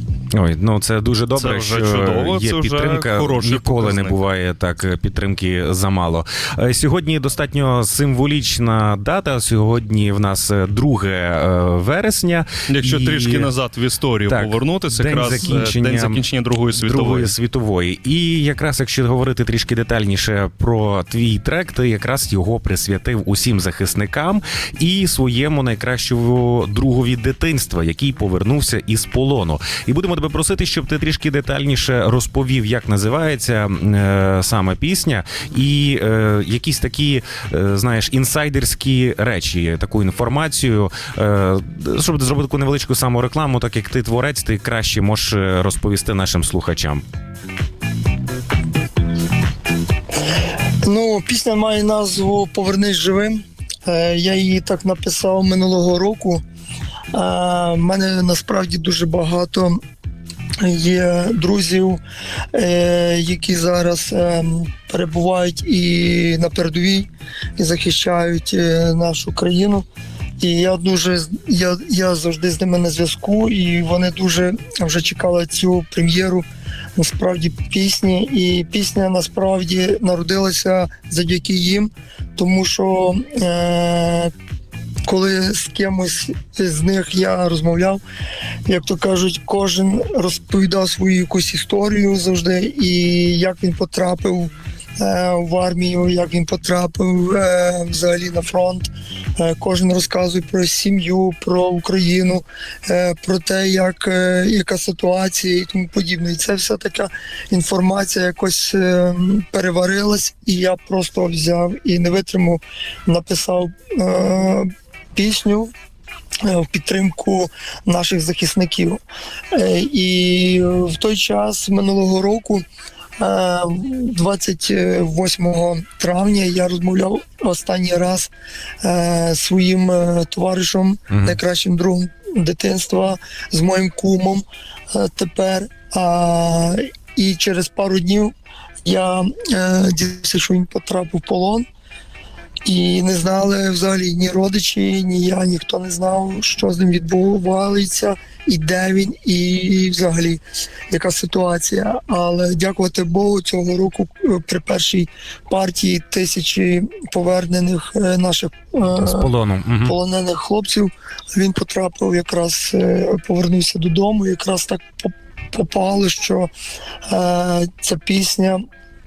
Ой, ну це дуже добре, Це вже що чудово, є це вже підтримка. Ніколи показник. не буває так е, підтримки замало. Е, Сьогодні достатньо символічна дата. Сьогодні в нас е, 2 е, вересня. Якщо І трішки назад в історію Так, повернутися, день якраз закінчення- день закінчення Другої світової. Другої світової. І якраз якщо говорити трішки детальніше про твій трек, ти якраз його присвятив усім захисникам і своєму найкращому другові дитинства, який повернувся із полону. І будемо тебе просити, щоб ти трішки детальніше розповів, як називається е, саме пісня, і е, якісь такі, е, знаєш, інсайдерські речі, таку інформацію, е, щоб зробити таку невеличку саморекламу, так як ти творець, ти краще можеш е, розповісти нашим слухачам. Ну, пісня має назву Повернись живим. Е, я її так написав минулого року. Е, в мене насправді дуже багато є друзів, е, які зараз е, перебувають і на передовій, і захищають е, нашу країну. І я дуже я, я завжди з ними на зв'язку, і вони дуже вже чекали цю прем'єру насправді пісні. І пісня насправді народилася завдяки їм, тому що е, коли з кимось з них я розмовляв, як то кажуть, кожен розповідав свою якусь історію завжди, і як він потрапив. е, В армію, як він потрапив е, взагалі на фронт. Е, Кожен розказує про сім'ю, про Україну, про те, як, яка ситуація і тому подібне. І це вся така інформація якось переварилась, і я просто взяв і не витримав, написав пісню. е, В підтримку наших захисників. Е, І в той час минулого року, е, 28 травня, я розмовляв останній раз е, своїм е, товаришем, найкращим другом дитинства, з моїм кумом е, тепер. І через пару днів я е, дізнався, що він потрапив в полон. І не знали взагалі ні родичі, ні я, ніхто не знав, що з ним відбувається, і де він, і взагалі яка ситуація. Але дякувати Богу, цього року е, при першій партії тисячі повернених е, наших е, З полону. Полонених хлопців. Він потрапив якраз повернувся додому. Якраз так по- попало, що е, ця пісня.